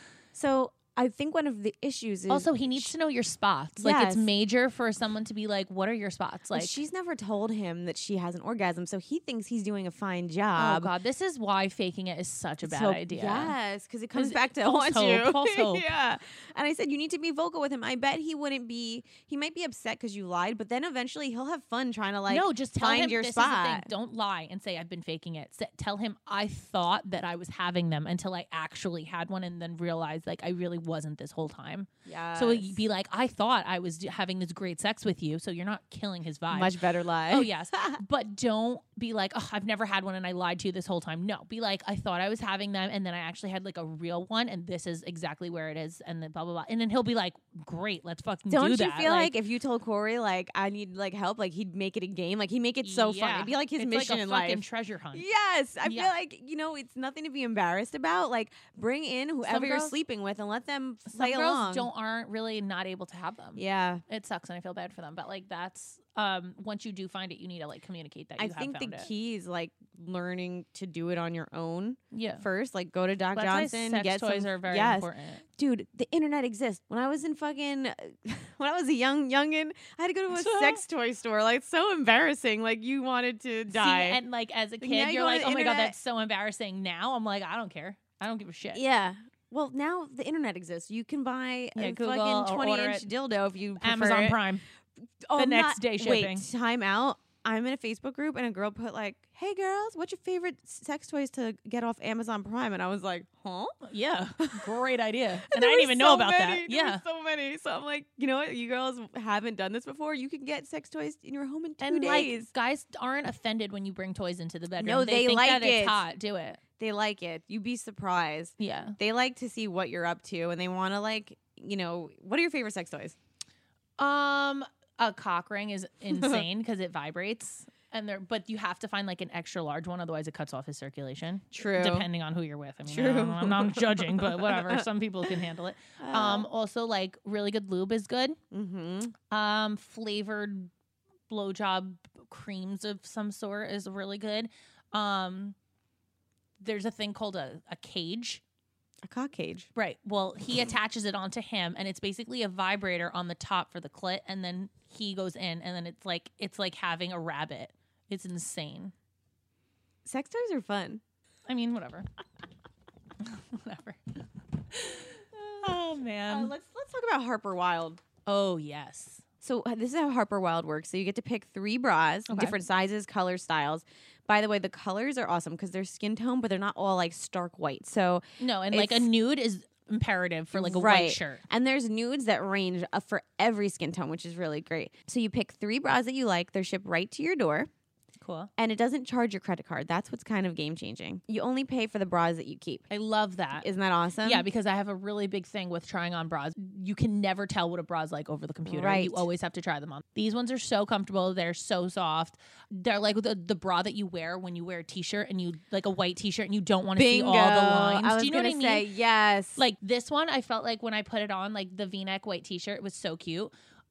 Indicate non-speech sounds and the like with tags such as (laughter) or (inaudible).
So, I think one of the issues is Also, he needs to know your spots. Like, Yes. it's major for someone to be like, what are your spots? like, Like, she's never told him that she has an orgasm. So he thinks he's doing a fine job. oh God, this is why faking it is such a bad So- idea. Yes, because it comes back to false haunt hope, you. (laughs) false hope. yeah. And I said you need to be vocal with him. I bet he wouldn't be. He might be upset because you lied, but then eventually he'll have fun trying to like no, just tell find him your this Is the thing. spot. Don't lie and say I've been faking it. Sa- tell him I thought that I was having them until I actually had one, and then realized like I really wasn't this whole time. Yeah. So it'd be like I thought I was d- having this great sex with you, so you're not killing his vibe. much better lie. oh yes, but don't be like oh, I've never had one and I lied to you this whole time. No, be like I thought I was having them, and then I actually had like a real one, and this is exactly where it is, and then blah blah blah, and then he'll be like, great, let's fucking Don't do you that. feel like, if you told Corey like I need like help, like he'd make it a game, like he'd make it so fun. yeah, It'd be like his it's mission like a in fucking life. treasure hunt. Yes, I Yeah. feel like you know it's nothing to be embarrassed about. Like bring in whoever you're girls- sleeping with and let them some play girls along. don't aren't really not able to have them. yeah, It sucks and I feel bad for them. But like that's um once you do find it, you need to like communicate that you I have think the found it. key is like learning to do it on your own. yeah. first. Like go to Doc That's why Johnson. sex get toys some, are very yes. important. Dude, the internet exists. When I was in fucking, (laughs) when I was a young youngin, I had to (laughs) go to a sex toy store. Like it's so embarrassing. Like you wanted to See, die. and like as a kid, now you you're go on like, the oh my god, internet- that's so embarrassing. Now I'm like, I don't care. I don't give a shit. yeah. Well, now the internet exists. You can buy Yeah, a Google fucking or twenty order inch it. dildo if you prefer Amazon it. Prime. Oh, the I'm next day shipping. Wait, time out. I'm in a Facebook group and a girl put like, "Hey girls, what's your favorite sex toys to get off Amazon Prime?" And I was like, "Huh?" (laughs) Yeah. Great idea. And and there I didn't were even so know about many. that. There were Yeah. so many. So I'm like, you know what? You girls haven't done this before. You can get sex toys in your home in two And days. like guys aren't offended when you bring toys into the bedroom. No, they think like that it. it's hot. Do it. they like it. You'd be surprised. Yeah. They like to see what you're up to, and they want to like, you know, what are your favorite sex toys? Um, a cock ring (laughs) is insane because it vibrates, and there. But you have to find like an extra large one, otherwise it cuts off his circulation. True. Depending on who you're with. I mean, I True. Uh. don't- I'm not judging, (laughs) but whatever. Some people can handle it. Um, also like really good lube is good. hmm Um, flavored blowjob creams of some sort is really good. Um, there's a thing called a, a cage. a cock cage. Right. Well, he attaches it onto him, and it's basically a vibrator on the top for the clit, and then he goes in, and then it's like it's like having a rabbit. It's insane. Sex toys are fun. I mean, whatever. (laughs) whatever. Oh man. let's let's talk about Harper Wild. oh yes. So uh, this is how Harper Wild works. So you get to pick three bras, Okay. different sizes, colors, styles. By the way, the colors are awesome because they're skin tone, but they're not all like stark white. So No, and like a It's- nude is imperative for like a white Right. shirt. And there's nudes that range uh, for every skin tone, which is really great. So you pick three bras that you like, they're shipped right to your door, Cool. and it doesn't charge your credit card. That's what's kind of game changing. You only pay for the bras that you keep. I love that. Isn't that awesome? yeah, because I have a really big thing with trying on bras. You can never tell what a bra's like over the computer. Right. You always have to try them on. These ones are so comfortable. They're so soft. They're like the, the bra that you wear when you wear a t-shirt and you like a white t-shirt and you don't want to see all the lines. I was Do you know what gonna I mean? say yes. Like this one, I felt like when I put it on, like the V-neck white T-shirt was so cute.